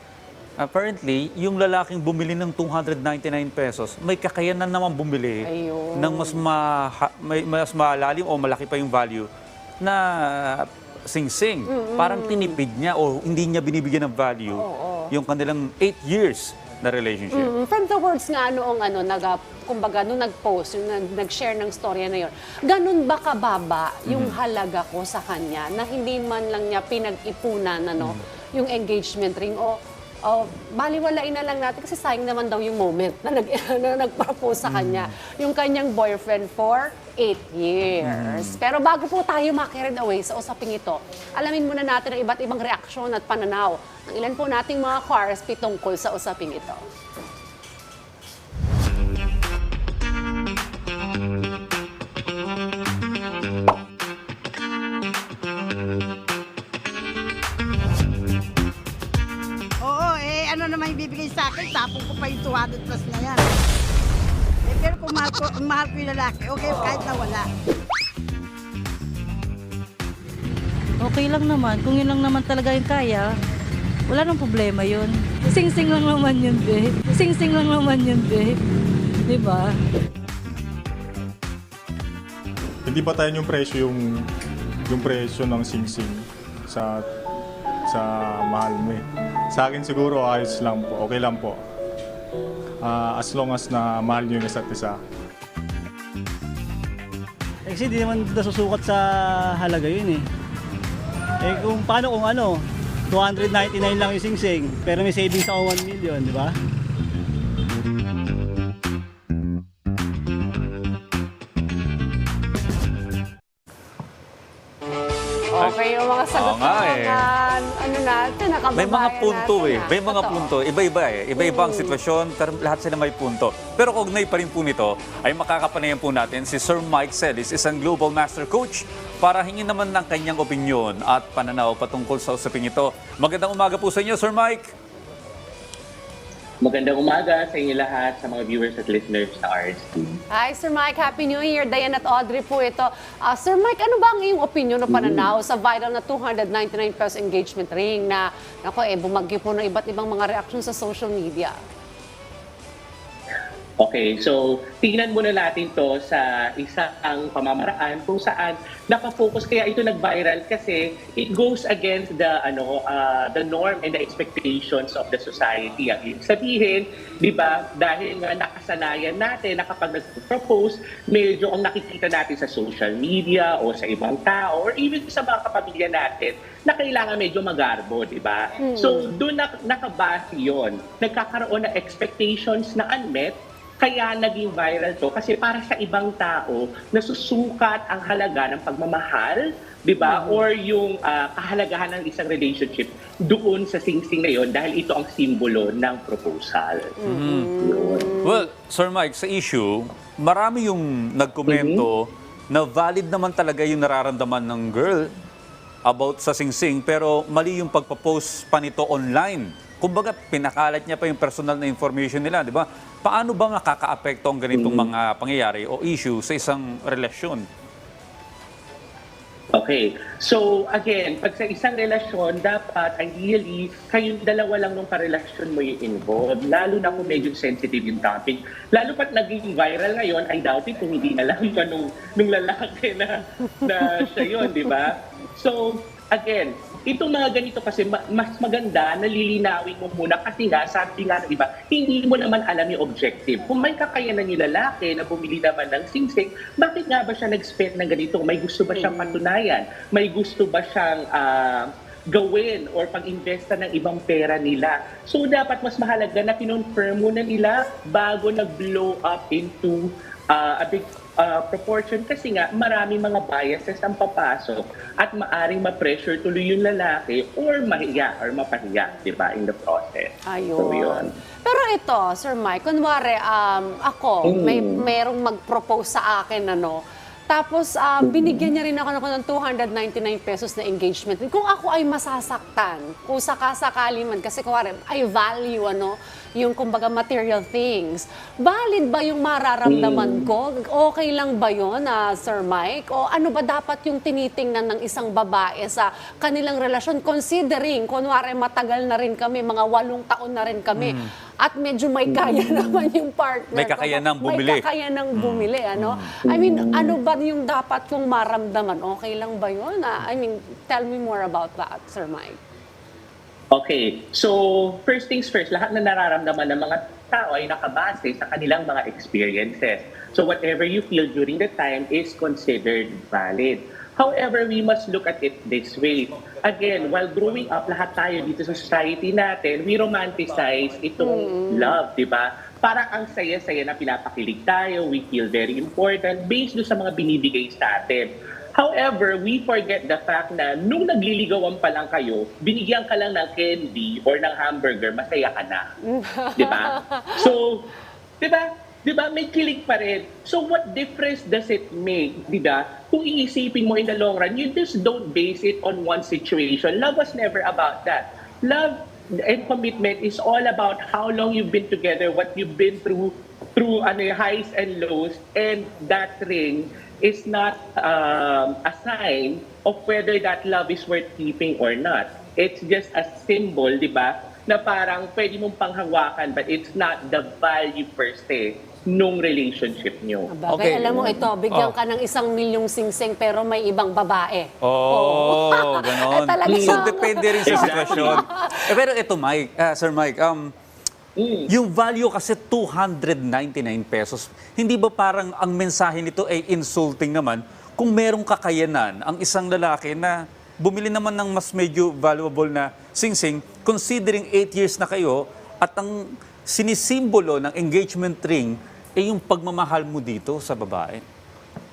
apparently yung lalaking bumili ng 299 pesos, may kakayanan naman bumili Ayun. ng mas ma- may, mas malalim o malaki pa yung value na sing-sing. Parang tinipid niya o hindi niya binibigyan ng value yung kanilang 8 years na relationship. Mm, from the words nga noong ano, nag, kumbaga, nung nag-post, nag-share ng storya na yun, ganun ba kababa yung halaga ko sa kanya na hindi man lang niya pinag-ipunan ano, yung engagement ring? O o baliwalain na lang natin kasi sayang naman daw yung moment na, nag, na nag-propose sa kanya. Yung kanyang boyfriend for 8 years. Pero bago po tayo ma-carried away sa usaping ito, alamin muna natin ang iba't ibang reaksyon at pananaw ng ilan po nating mga cars tungkol sa usaping ito. Oo, eh ano naman ibibigay sa akin, tapong ko pa yung 200 plus na yan. Pero kung mahal ko, mahal ko yung lalaki, okay, kahit na wala. Okay lang naman. Kung yun lang naman talaga yung kaya, wala nang problema yun. Sing-sing lang naman yun, be. Sing-sing lang naman yun, be. Di ba? Hindi ba tayo yung presyo yung yung presyo ng sing-sing sa sa mahal mo eh. Sa akin siguro ayos lang po, okay lang po. Ah, as long as na mahal nyo yung isa't isa. Eh, kasi di naman nasusukat sa halaga yun eh. Eh kung paano kung ano, 299 lang yung sing-sing, pero may savings ako 1 million, di ba? Okay, yung mga sagot Oo nga ng eh. mga, ano natin, nakababayan May mga punto natin, eh. ah. May mga Totoo. punto. Iba-iba eh. Iba-iba ang sitwasyon, pero lahat sila may punto. Pero kaugnay pa rin po nito, ay makakapanayan po natin si Sir Mike Celis, isang Global Master Coach, para hingin naman ng kanyang opinion at pananaw patungkol sa usaping ito. Magandang umaga po sa inyo, Sir Mike. Magandang umaga sa inyo lahat, sa mga viewers at listeners sa RST. Hi, Sir Mike. Happy New Year. Diane at Audrey po ito. Ah, Sir Mike, ano ba ang iyong opinion o pananaw sa viral na 299 pesos engagement ring na, ako eh, bumagyo po ng iba't ibang mga reaction sa social media? Okay, so tingnan muna natin to sa isang pamamaraan kung saan nakafocus kaya ito nag-viral kasi it goes against the ano uh, the norm and the expectations of the society. Ibig sabihin, 'di ba, dahil nga nakasanayan natin na kapag nag-propose, medyo ang nakikita natin sa social media o sa ibang tao or even sa mga kapamilya natin na kailangan medyo magarbo, 'di ba? So doon na, nakabase 'yon. Nagkakaroon ng expectations na unmet kaya naging viral to kasi para sa ibang tao nasusukat ang halaga ng pagmamahal, 'di ba? Or yung ah, kahalagahan ng isang relationship doon sa singsing na 'yon dahil ito ang simbolo ng proposal. Yun. Well, Sir Mike, sa issue, marami yung nagkomento na valid naman talaga yung nararamdaman ng girl about sa singsing pero mali yung pagpapost pa nito online. Kumbaga, pinakalat niya pa yung personal na information nila, di ba? Paano ba nakaka-apekto ang ganitong mga pangyayari o issue sa isang relasyon? Okay. So, again, pag sa isang relasyon, dapat ideally, kayong dalawa lang nung karelasyon mo yung involved. Lalo na kung medyo sensitive yung topic. Lalo pat naging viral ngayon, I doubt it kung hindi na lang pa nung, nung lalaki na, na siya yun, di ba? So, again, itong mga ganito kasi ma- mas maganda na lilinawin mo muna kasi nga sabi nga ng iba, hindi mo naman alam yung objective. Kung may kakayanan yung lalaki na bumili naman ng singsing, bakit nga ba siya nag-spend ng ganito? May gusto ba siyang patunayan? May gusto ba siyang ah, gawin or pag-investa ng ibang pera nila. So dapat mas mahalaga na kinonfirm muna nila bago nag-blow up into uh, a big uh, proportion kasi nga marami mga biases ang papasok at maaring ma-pressure tuloy yung lalaki or mahiya or mapahiya, di ba, in the process. Ayun. So, yun. Pero ito, Sir Mike, kunwari, um, ako, Mm. may merong mag-propose sa akin, ano, tapos um, binigyan niya rin ako ng- ng 299 pesos na engagement. Kung ako ay masasaktan, kung sakasakali man, kasi kunwari, I value, ano, yung kumbaga material things. Valid ba yung mararamdaman ko? Okay lang ba yun, ah, Sir Mike? O ano ba dapat yung tinitingnan ng isang babae sa kanilang relasyon? Considering, kunwari matagal na rin kami, mga walong taon na rin kami, at medyo may kaya naman yung partner. May kakayanang bumili. May kakayanang bumili, ano? I mean, ano ba yung dapat kong maramdaman? Okay lang ba yun? Ah, I mean, tell me more about that, Sir Mike. Okay, so first things first, lahat na nararamdaman ng mga tao ay nakabase sa kanilang mga experiences. So whatever you feel during the time is considered valid. However, we must look at it this way. Again, while growing up, lahat tayo dito sa society natin, we romanticize itong love, di ba? Parang ang saya-saya na pinapakilig tayo, we feel very important based doon sa mga binibigay sa atin. However, we forget the fact na nung nagliligawan pa lang kayo, binigyan ka lang ng candy or ng hamburger, masaya ka na. Di ba? So, di ba? Di ba? May kilig pa rin. So, what difference does it make? Di ba? Kung iisipin mo in the long run, you just don't base it on one situation. Love was never about that. Love and commitment is all about how long you've been together, what you've been through, through ano, highs and lows, and that ring is not um, a sign of whether that love is worth keeping or not. It's just a symbol, di ba, na parang pwede mong panghawakan but it's not the value per se nung relationship nyo. Bagay, Okay. alam mo ito, bigyan Oh. ka ng isang milyong singsing pero may ibang babae. Oh, ganon. Ay, talaga so, siya. depende rin sa sitwasyon. eh, pero ito, Mike, ah, Sir Mike, um, yung value kasi 299 pesos. Hindi ba parang ang mensahe nito ay insulting naman kung merong kakayanan ang isang lalaki na bumili naman ng mas medyo valuable na singsing considering 8 years na kayo at ang sinisimbolo ng engagement ring ay yung pagmamahal mo dito sa babae.